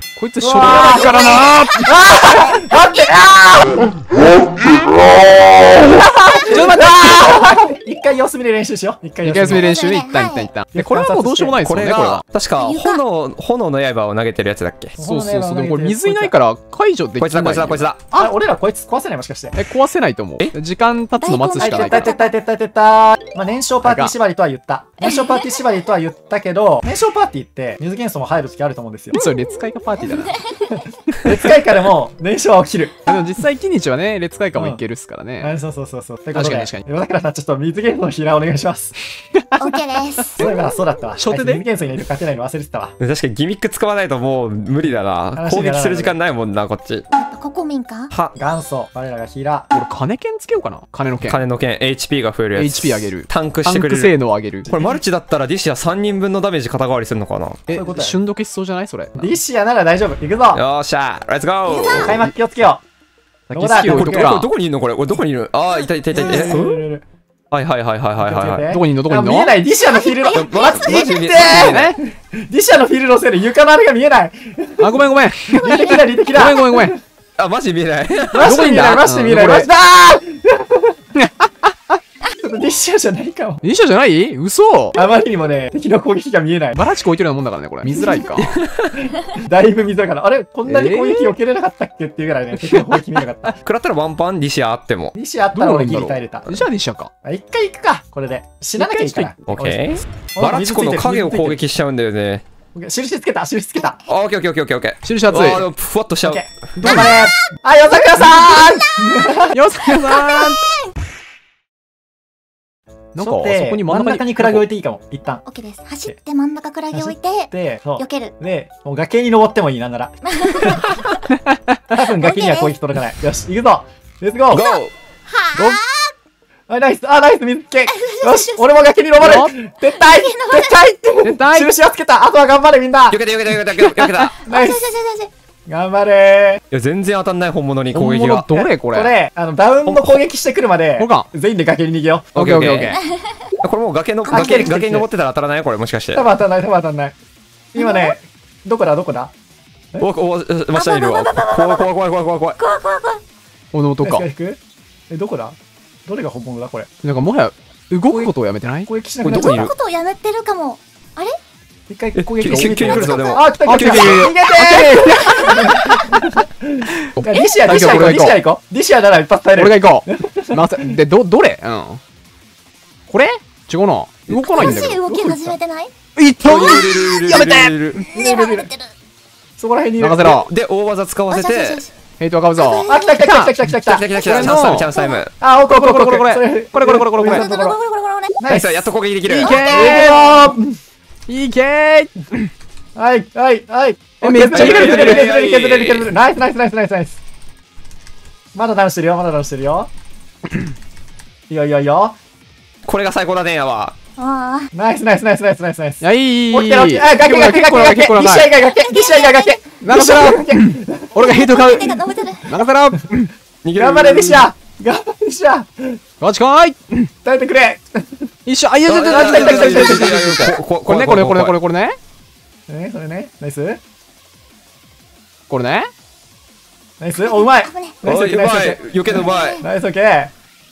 こいつ初うわー代からな待ってあちょっと待って。ー一回様子見で練習しよう。一回一回休みで。練習で一旦一旦一旦。で、これはもうどうしようもないですこれもんね、これは。が。、確か、炎、炎の刃を投げてるやつだっけ？そうそうそう。でもこれ水いないから解除できない。こいつだ、こいつだ、こいつだ。あ、俺らこいつ壊せないもしかして。え、壊せないと思う。時間経つの待つしかないから。撤退、撤退、撤退。まあ、燃焼パーティー縛りとは言った。燃焼パーティー縛りとは言ったけど、燃焼パーティーって水元素も入る時あると思うんですよ。それ、列会かパーティーだな。別回からも燃焼は起きる。でも実際、キニチはね、列会かもいけるっすからね。あそうそうそうそう。ってことで、確かに確かに。だからさん、ちょっと水元素のひらお願いします。オッケーですそういえばそうだったわ。初手で？水元素にないと勝てないの忘れてたわ。確かにギミック使わないともう無理だな。攻撃する時間ないもんな、こっち。ココミンか？は、元祖、我らがひら。俺、金剣つけようかな。金の剣。金の剣、HP が増えるやつ。HP 上げるタンクしてくれる。性能上げる。これマルチだったらディシア3人分のダメージ肩代わりするのかな？よえこと、だよ瞬時しそうじゃない？それ。ディシアなら大丈夫。行くぞーっしゃレッツゴー開幕気をつけよさっきスキル置いこれこれとくかどこにいるのこれ？これどこにいるあーいたいたいたいた。はいはいはいはいはいはいはいどこにいんのどこにいんのあ見えない、ディシアのフィールド。マ待って、マジ見待ってえねディシアのフィールドのせいで床のあれが見えない。あ、ごめんごめん。ご利的だ、利的だ。めんごめんごめん。あマジ見えないマジで見えない、どこにいんだマジで見えない、うんマジだとディシアじゃないかも。一緒じゃない？嘘あまりにもね、敵の攻撃が見えない。バラチコ置いてるようなもんだからね、これ。見づらいか。だいぶ見づらかった。あれこんなに攻撃避けれなかったっけっていうぐらいね、敵の攻撃見えなかった。食らったらワンパンディシアあってもディシアあったら俺ギリ耐えれた。じゃあディシャか。あ一回行くか、これで。死ななきゃいいから。オッケーおバラチコの影を攻。撃しちゃうんだよね印つけた、印つけた。あオッケーオッケーオッケーオッケーオッケー印熱い。あーふわっとしちゃうオッケー。頑張れあ、夜桜さんよさやさん なんか、あそこに真ん中に。クラゲ置いていいかも。一旦。オッケーです。走って真ん中クラゲ置いてで、そ避ける。う。で、もう崖に登ってもいい、なんなら。多分崖には攻撃届かない。よし、行くぞ。レッツゴー。ゴー。あ、ナイス。あ、ナイス水つけ。よし、俺も崖に登るよ撤退撤退絶対。印は つけた。あとは頑張れみんな。よけたよけたよけたよけたナイス頑張れいや、全然当たんない本物に攻撃が。どれこれ？これ、あの、ダウンの攻撃してくるまで、全員で崖に逃げよう。オッケーオッケーオッケー。これもう崖の、崖、崖に登ってたら当たらない？これもしかして。多分当たらない、多分当たらない。今ね、どこだ？どこだ？お、お、真下にいるわ。怖い怖い怖い怖い怖い怖い。怖い怖い怖い。の音か。え、どこだ？どれが本物だこれ？なんかもはや、動くことをやめてない？攻撃しなくなっちゃう。動くことをやめてるかも。あれ？一回攻撃急急急に来るぞでも。あ、来た来た来た。逃げて。ーディシア、ディシア行こう、ディシア行こう。ディシアなら一発耐えれる。俺が行こう。まさ、で、ど、どれ？うん。これ？違うな。動かないんだけど。動き始めてない？いったやめて。いるいる。そこら辺に。任せろ。で大技使わせて。ヘイトは買うぞ。あ、来た来た来た来た来た来た来た。来た来たチャンスタイムチャンスタイム。あ、おこおこおこおここれこれこれこれこれこれこれ水のところこれこれこれこれナイスナイス。やっと攻撃できる。いけいけー。よいけーはい、はい、はい。えめっちゃ削れる削れる削れる削れるナイスナイスナイスナイスナイス。まだダウンしてるよ、まだダウンしてるよ。いいよいいよいいよ。これが最高だねやわナイスナイスナイスナイスナイスナイス。いや、いい。起きてる起きてる。あ、崖崖崖崖。結構なディシア以外崖。ディシア以外崖。任せろ俺がヘイト買う手が伸びてる任せろ逃げる頑張れ、ディシア頑張れ、ディシアこっち来い耐えてくれ一緒あ、いや、いやいやいやいやいやいやいやこれね、これね、これね、これこれね。え、それね。ナイスこれね。ナイスお、うまいナイスオッケーおいうまいナイスオッケ避けてうまいーナイスオッケー